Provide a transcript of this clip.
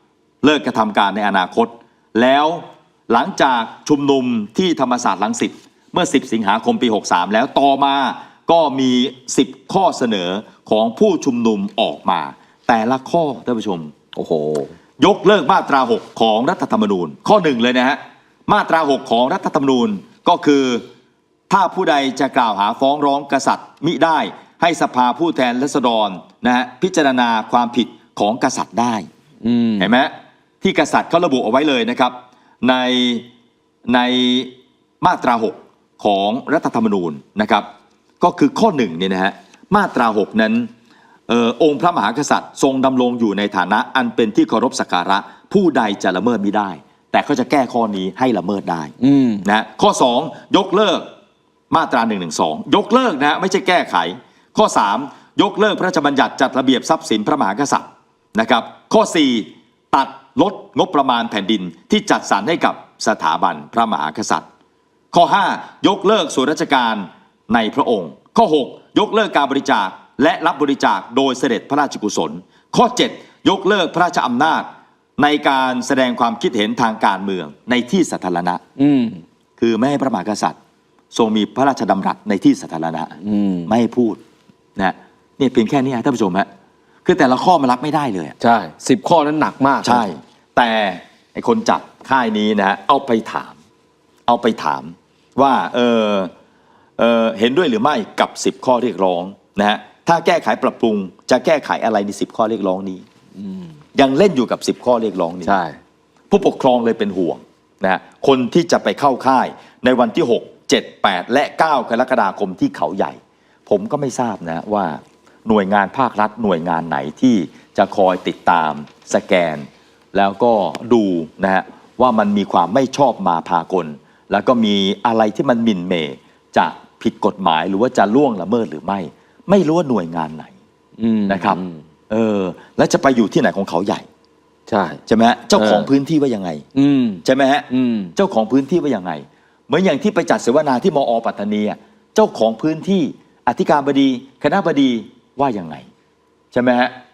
เลิกกระทำการในอนาคต แล้วหลังจากชุมนุมที่ธรรมศาสตร์ลังสิตเมื่อ 10 สิงหาคมปี 63 แล้วต่อมาก็มี 10 ข้อเสนอของผู้ชุมนุมออกมา แต่ละข้อท่านผู้ชมโอ้โหยกเลิกมาตรา 6 ของรัฐธรรมนูญ ข้อหนึ่งเลยนะฮะมาตรา 6 ของรัฐธรรมนูญก็คือ ถ้าผู้ใดจะกล่าวหาฟ้องร้องกษัตริย์มิได้ ให้สภาผู้แทนราษฎรนะฮะพิจารณาความผิดของกษัตริย์ได้อืมเห็นไหมที่กษัตริย์เขาระบุเอาไว้เลยนะครับ ในในมาตรา 6 ของรัฐธรรมนูญนะครับ ก็คือข้อหนึ่งเนี่ยนะฮะมาตรา 6 นั้นเออองค์พระมหากษัตริย์ทรงดำรงอยู่ในฐานะอันเป็นที่เคารพสักการะ ผู้ใดจะละเมิดไม่ได้ แต่เขาจะแก้ข้อนี้ให้ละเมิดได้อืมนะฮะข้อ 2 ยกเลิกมาตรา1นึยกเลิกนะฮะไม่ใช่แก้ไข ข้อ 3 ยกเลิกพระราชบัญญัติจัดระเบียบทรัพย์สินพระมหากษัตริย์นะครับ ข้อ 4 ตัดลดงบประมาณแผ่นดินที่จัดสรรให้กับสถาบันพระมหากษัตริย์ ข้อ 5 ยกเลิกส่วนราชการในพระองค์ ข้อ 6 ยกเลิกการบริจาคและรับบริจาคโดยเสด็จพระราชกุศล ข้อ 7 ยกเลิกพระราชอำนาจในการแสดงความคิดเห็นทางการเมืองในที่สาธารณะอืมคือไม่ให้พระมหากษัตริย์ ทรงมีพระราชดำรัสในที่สาธารณะอืมไม่ให้พูด นะเนี่ยเพียงแค่นี้ฮะท่านผู้ชมฮะคือแต่ละข้อมันรับไม่ได้เลยอะใช่สิบข้อนั้นหนักมากใช่ แต่ไอคนจัดค่ายนี้นะฮะเอาไปถาม เอาไปถามว่าเออเออเห็นด้วยหรือไม่กับ 10 ข้อเรียกร้องนะฮะถ้าแก้ไขปรับปรุง จะแก้ไขอะไรใน 10 ข้อเรียกร้องนี้ยังเล่นอยู่กับ 10 ข้อเรียกร้องนี้ ใช่ ผู้ปกครองเลยเป็นห่วงนะฮะคนที่จะไปเข้าค่ายในวันที่ 6 7 8 และ 9 กรกฎาคมที่เขาใหญ่ ผมก็ไม่ทราบนะว่าหน่วยงานภาครัฐหน่วยงานไหนที่จะคอยติดตามสแกน แล้วก็ดูนะฮะว่ามันมีความไม่ชอบมาพากล แล้วก็มีอะไรที่มันหมิ่นเหมจะผิดกฎหมายหรือว่าจะล่วงละเมิดหรือไม่ ไม่รู้ว่าหน่วยงานไหนอืมนะครับอืมเออแล้วจะไปอยู่ที่ไหนของเขาใหญ่ ใช่ใช่ไหมฮะเจ้าของเออพื้นที่ว่ายังไง อืมใช่ไหมฮะอืมเจ้าของพื้นที่ว่ายังไง เหมือนอย่างที่ไปจัดเสวนาที่มอปัตตานีอะเจ้าของพื้นที่ อธิการบดี คณะบดีว่ายังไง ใช่ไหมฮะ